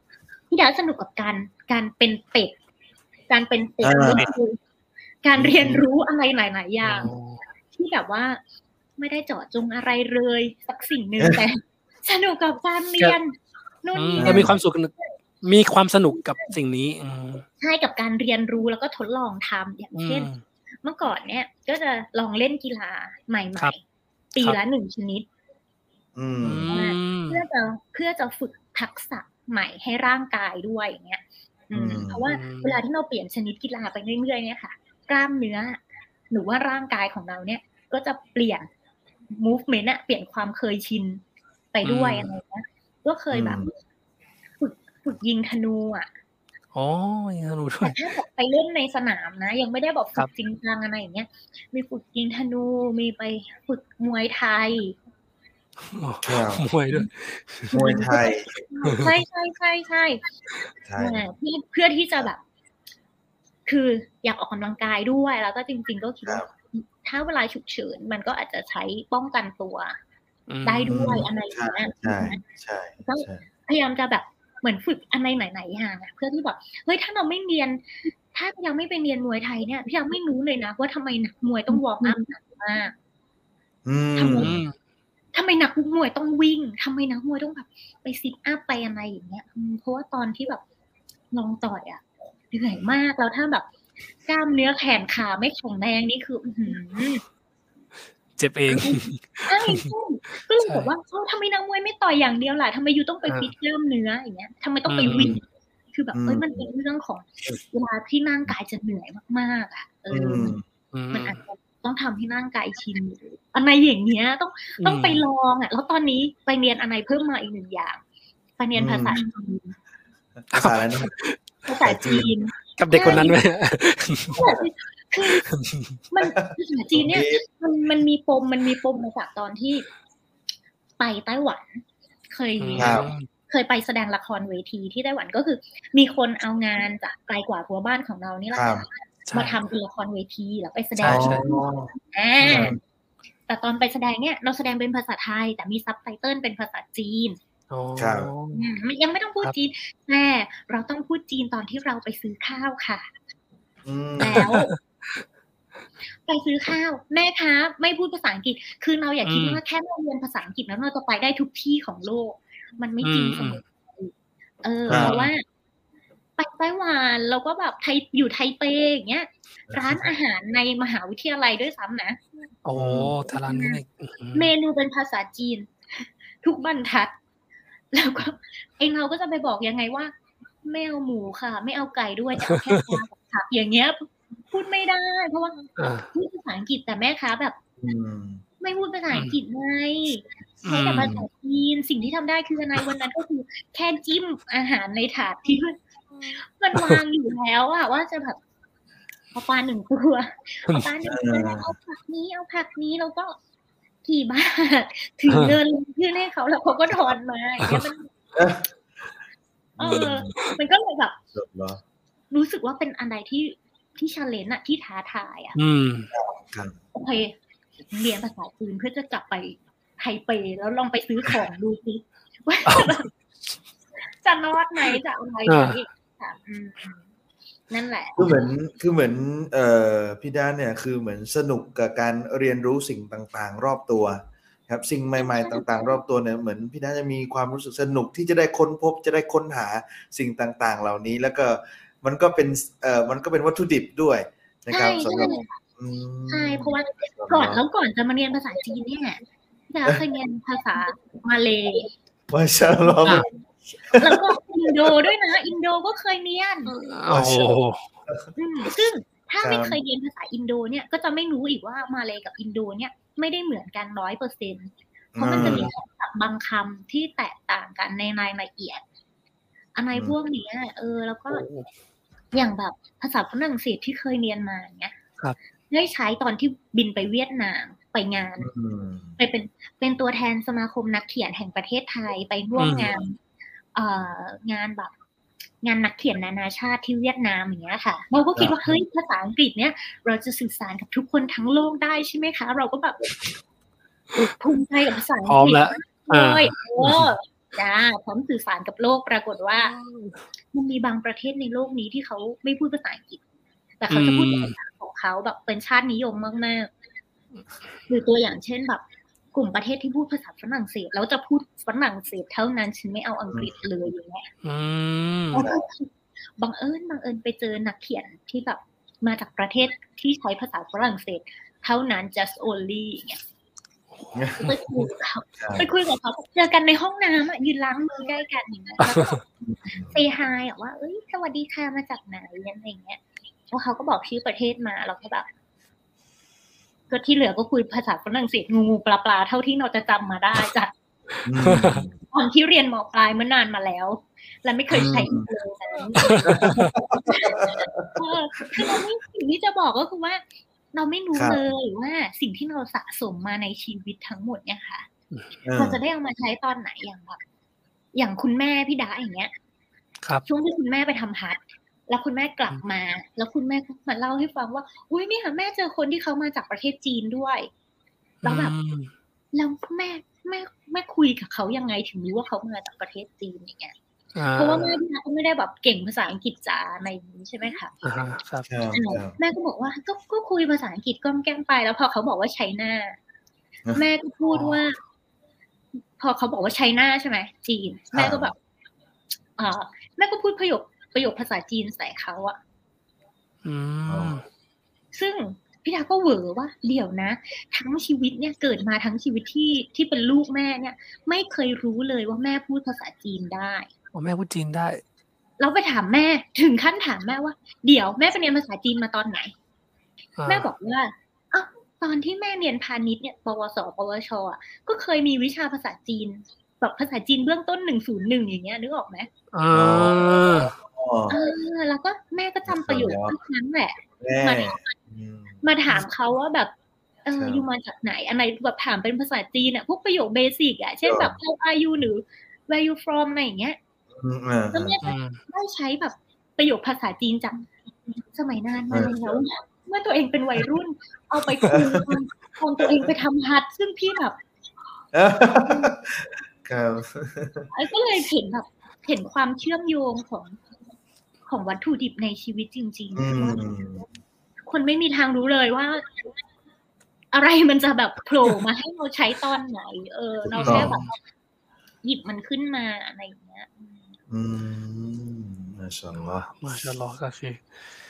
พี่ดาสนุกกับการการเป็นเป็ดการเป็นเป็ดอ่า ก็คือการเรียนรู้อะไรหลาย ๆ อย่างอ๋อที่แบบว่าไม่ได้เจาะจงอะไรเลย สักสิ่งหนึ่งแต่ สนุกกับการเรียนนู่นอืมนี่ก็มีความสุขมีความสนุกกับสิ่งนี้อืมใช่กับการเรียนรู้แล้วก็ทดลองทำอย่างอืเช่นมเมื่อก่อนเนี่ย ก็จะลองเล่นกีฬาใหม่ครับๆปีครับละหนึ่งชนิดอืมอืมเพื่อจะเพื่อจะฝึกทักษะใหม่ให้ร่างกายด้วยอย่างเงี้ยอืมอืมเพราะว่าอืมเวลาที่เราเปลี่ยนชนิดกีฬาไปเรื่อยๆเนี่ยค่ะ กล้ามเนื้อ หรือว่าร่างกายของเราเนี่ย ก็จะเปลี่ยน movement อะเปลี่ยนความเคยชินไปด้วยอะไรเงี้ยก็เคยแบบฝึกฝึกยิงธนูอะอ๋อยังสนุกด้วแต่ยถ้าแบบไปเล่นในสนามนะ ยังไม่ได้บอกครัฝึบกจริงจังอะไรอย่างเงี้ย มีฝึกยิงธนู มีไปฝึกมวยไทยครับมวยด้วยมวยไทย ใช่ใช่ใช่ใช่ใช่อ่าเพื่อเพื่อที่จะแบบ คืออยากออกกำลังกายด้วย แล้วก็จริง ๆ ก็คิดครัว่าบถ้าเวลาฉุกเฉินมันก็อาจจะใช้ป้องกันตัวอืมได้ด้วยอะไรอย่างใช่เงี้ยใช่ใช่ใช่พยายามจะแบบเหมือนฝึกอะไรไหนๆอย่างอะเพื่อที่แบบเฮ้ยถ้าเราไม่เรียน ถ้ายังไม่ไปเรียนมวยไทยเนี่ยพี่ยังไม่รู้เลยนะว่าทำไมนักมวยต้องวอร์มอัพหนักมากอืทำไมมอืมทำไมนักมวยต้องวิ่งทำไมนักมวยต้องแบบ ไปซิทอัพไปอะไรอย่างเงี้ยอืมเพราะว่าตอนที่แบบลองต่อยอะ เหนื่อยมากแล้วถ้าแบบ กล้ามเนื้อแขนขาไม่แข็งแรงนี่คืออื้อหือเจ็บเองใช่ใช่ก็เลยใช่บอกว่าเอ้าทำไมนักมวยไม่ต่อยอย่างเดียวล่ะทำไมยูต้องไปอ่าฟิตกล้ามเนื้ออย่างเงี้ยทำไมต้องไปอืมวิ่งคือแบบอืมเอ้ยมันเป็นเรื่องของเวลาที่ร่างกายจะเหนื่อยมากๆอะเออือมอืมมันอาจจะต้องทำให้ร่างกายชินอะไรอย่างเงี้ย ต้องต้องไปลองอะ แล้วตอนนี้ไปเรียนอะไรเพิ่มมาอีกหนึ่งอย่างไปเรียนภาษาจีนภาษาอะไรนะ ภาษาจีน กับเด็กคนนั้นไหมคือมันภาษาจีนเนี่ยมันมันมีปมมันมีปมมาจากตอนที่ ไปไต้หวัน เคยครับเคยไปแสดงละครเวทีที่ไต้หวันก็คือ มีคนเอางานจากไกลกว่าหัวบ้านของเรานี่แหละครับค่ะใช่มาทำเป็นละครเวทีแล้วไปแสดใช่งใช่อ่าแต่ตอนไปแสดงเนี่ย เราแสดงเป็นภาษาไทย แต่มีซับไตเติลเป็นภาษาจีน อ๋อ ครับ อืมยังไม่ต้องพูดครับ จีน แต่เราต้องพูดจีนตอนที่เราไปซื้อข้าวค่ะ อืม แล้ว ไปซื้อข้าว แม่ค้าไม่พูดภาษาอังกฤษ คือเราอยากคิดอืมว่าแค่เราเรียนภาษาอังกฤษแล้วเราจะไปได้ทุกที่ของโลก มันไม่จริงอืมเสมอไปเออ ครับเพราะว่า ไปไต้หวันเราก็แบบไทยอยู่ไทเปอย่างเงี้ย ร้านอาหารในมหาวิทยาลัยด้วยซ้ำนะ โอ้ทารันนี่ไม่อื้อหือเมนูเป็นภาษาจีน ทุกบรรทัด แล้วก็ไอเราก็จะไปบอกยังไงว่า ไม่เอาหมูค่ะ ไม่เอาไก่ด้วยจะเอาแค่ปลากับผักอย่างเงี้ย พูดไม่ได้ เพราะว่าอ่าพูดภาษาอังกฤษแต่แม่ค้าแบบอืมไม่พูดภาษาอังกฤษไงอืมใช้แต่ภาษาจีนสิ่งที่ทำได้คืออะไรวันนั้นก็คือแค่จิ้มอาหารในถาดที่มันมันวางอยู่แล้วอะว่าจะแบบเอาปลาหนึ่งตัวเอาปลาหนึ่งตัวเอาผักนี้เอาผักนี้แล้วก็ กี่บาทถือเงินยื่นให้เขาแล้วเขาก็ทอนมาอย่างเงี้ยมันเออมันก็เลยแบบสุดเหรอรู้สึกว่าเป็นอะไรที่ที่ชาเลนจ์อะที่ท้าทายอะอืมครับโอเคเรียนภาษาจีนเพื่อจะกลับไปไทเปแล้วลองไปซื้อของดูสิว่าแบบจะรอดไหมจะอะไรไหมค่ะอืม นั่นแหละ คือเหมือนคือเหมือนเอ่อพี่ด้านเนี่ยคือเหมือนสนุกกับการเรียนรู้สิ่งต่างๆ รอบตัว ครับสิ่งใหม่ ๆ ต่าง ๆ รอบตัวเนี่ยเหมือนพี่ด้านจะมีความรู้สึกสนุกที่จะได้ค้นพบจะได้ค้นหาสิ่งต่างๆ เหล่านี้แล้วก็มันก็เป็นเอ่อมันก็เป็นวัตถุดิบด้วยนะครับใช่สำหรับใช่อืมใช่เพราะว่าก่อนแล้วก่อนจะมาเรียนภาษาจีนเนี่ยพี่ดาเคยเรียนภาษามาเลยมาชาลอมอะแล้วก็ อินโดด้วยนะ อินโดก็เคยเรียนโอ้โหอืมซึ่งถ้าครับไม่เคยเรียนภาษาอินโดเนี่ยก็จะไม่รู้อีกว่ามาเลยกับอินโดเนี่ยไม่ได้เหมือนกันร้อยเปอร์เซ็นเพราะมันจะมีคำศัพท์บางคำที่แตกต่างกันในรายละเอียด อะไรพวกเนี้ยเออ แล้วก็อย่างแบบภาษาฝรั่งเศสที่เคยเรียนมาอย่างเงี้ยครับได้ใช้ตอนที่บินไปเวียดนามไปงานอืมไปเป็นเป็นตัวแทนสมาคมนักเขียนแห่งประเทศไทยไปร่วมอืมงานเอ่อ งานแบบงานนักเขียนนานาชาติที่เวียดนามอย่างเงี้ยค่ะเราก็คิดว่าเฮ้ยภาษาอังกฤษเนี่ยเราจะสื่อสารกับทุกคนทั้งโลกได้ใช่ไหมคะ เราก็แบบภูมิใจกับภาษาอังพร้อมกฤษแล้วเลอ่ายโอ้จ้าพร้อมสื่อสารกับโลกปรากฏว่า มันมีบางประเทศในโลกนี้ที่เขาไม่พูดภาษาอังกฤษ แต่เขาจะพูดภาษาของเขาแบบเป็นชาตินิยมมากๆหรือตัวอย่างเช่นแบบ กลุ่มประเทศที่พูดภาษาฝรั่งเศสแล้วจะพูดฝรั่งเศสเท่านั้น ฉันไม่เอาอังกฤษเลยอย่างเงี้ยอืมแล้วก็บังเอิญบังเอิญไปเจอนักเขียนที่แบบมาจากประเทศที่ใช้ภาษาฝรั่งเศส เท่านั้น just only อย่างเงี้ยไปคุยกับเขาไปคุยกับเขาเจอกันในห้องน้ำอะยืนล้างมือใกล้กันอย่างเงี้ยแล้วก็เซฮายอะว่า เอ้ยสวัสดีค่ะมาจากไหนอะไรอย่างเงี้ยแล้วเขาก็บอกชื่อประเทศมาเราก็แบบ ก็ที่เหลือก็คุยภาษาฝรั่งเศสงูปลาปลาๆเท่าที่เราจะจำมาได้จากอืมตอนที่เรียนมปลายเมื่อนานมาแล้ว และไม่เคยใช้อีกเลยนั้นเออคือเราไม่สิ่งที่จะบอกก็คือว่า เราไม่รู้ครับเลยว่าสิ่งที่เราสะสมมาในชีวิตทั้งหมดเนี่ยค่ะเออเราจะได้เอามาใช้ตอนไหนอย่างแบบอย่างคุณแม่พี่ดาอย่างเงี้ยครับช่วงที่คุณแม่ไปทำฮัท แล้วคุณแม่กลับมา แล้วคุณแม่ก็มาเล่าให้ฟังว่าอุ้ยเนี่ยแม่เจอคนที่เขามาจากประเทศจีนด้วยแล้วแบบอืมแล้วแม่แม่แม่คุยกับเขายังไงถึงรู้ว่าเขามาจากประเทศจีนอย่างเงี้ยอ่าเพราะว่าแม่พี่ดาก็ไม่ได้แบบเก่งภาษาอังกฤษจ๋าในนี้ใช่ไหมคะอ่าฮะครับครับครับแม่ก็บอกว่าก็ก็คุยภาษาอังกฤษก้อมแก้มไป แล้วพอเขาบอกว่าไชน่าแม่ก็พูดว่า พอเขาบอกว่าไชน่าใช่ไหมจีน แม่ก็แบบเอ่อแม่ก็พูดประโยค ประโยคภาษาจีนใส่เขาอะอืมซึ่งพี่ดาก็เหวอว่าเดี๋ยวนะ ทั้งชีวิตเนี่ยเกิดมาทั้งชีวิตที่ที่เป็นลูกแม่เนี่ย ไม่เคยรู้เลยว่าแม่พูดภาษาจีนได้อ๋อแม่พูดจีนได้ เราไปถามแม่ถึงขั้นถามแม่ว่า เดี๋ยวแม่ไปเรียนภาษาจีนมาตอนไหนอ่าแม่บอกว่าอ้าวตอนที่แม่เรียนพาณิชย์เนี่ยปวสปวชอะก็เคยมีวิชาภาษาจีนแบบภาษาจีนเบื้องต้นหนึ่งศูนย์หนึ่งอย่างเงี้ยนึกออกไหมอ่าอ๋อ เออแล้วก็แม่ก็จำประโยคนั้นแหละแม่มาอืมมาถามเขาว่าแบบเอครัอบอยู่มาจากไหน อะไรแบบถามเป็นภาษาจีนอะ พวกประโยคเบสิกอะ เช่นแบบ how are you หรือ where you from อะไรอย่างเงี้ยอืมอ่าแล้วแม่ก็อืมได้ใช้แบบประโยคภาษาจีนจากสมัยนานมาแล้วเมื่อตัวเองเป็นวัยรุ่น เอาไปคุยตอนตอนตัวเองไปทำฮัทซึ่งพี่แบบครับไอ้ก็เลยเห็นแบบเห็นความเชื่อมโยงของ ของวัตถุดิบในชีวิตจริงอืๆมว่าคนไม่มีทางรู้เลยว่า อะไรมันจะแบบโผล่มาให้เราใช้ตอนไหน เออ เราแค่แบบหยิบมันขึ้นมาอะไรอย่างเงี้ย อืมมาชาอัลลอฮ์มาชาอัลลอฮ์ก็คือ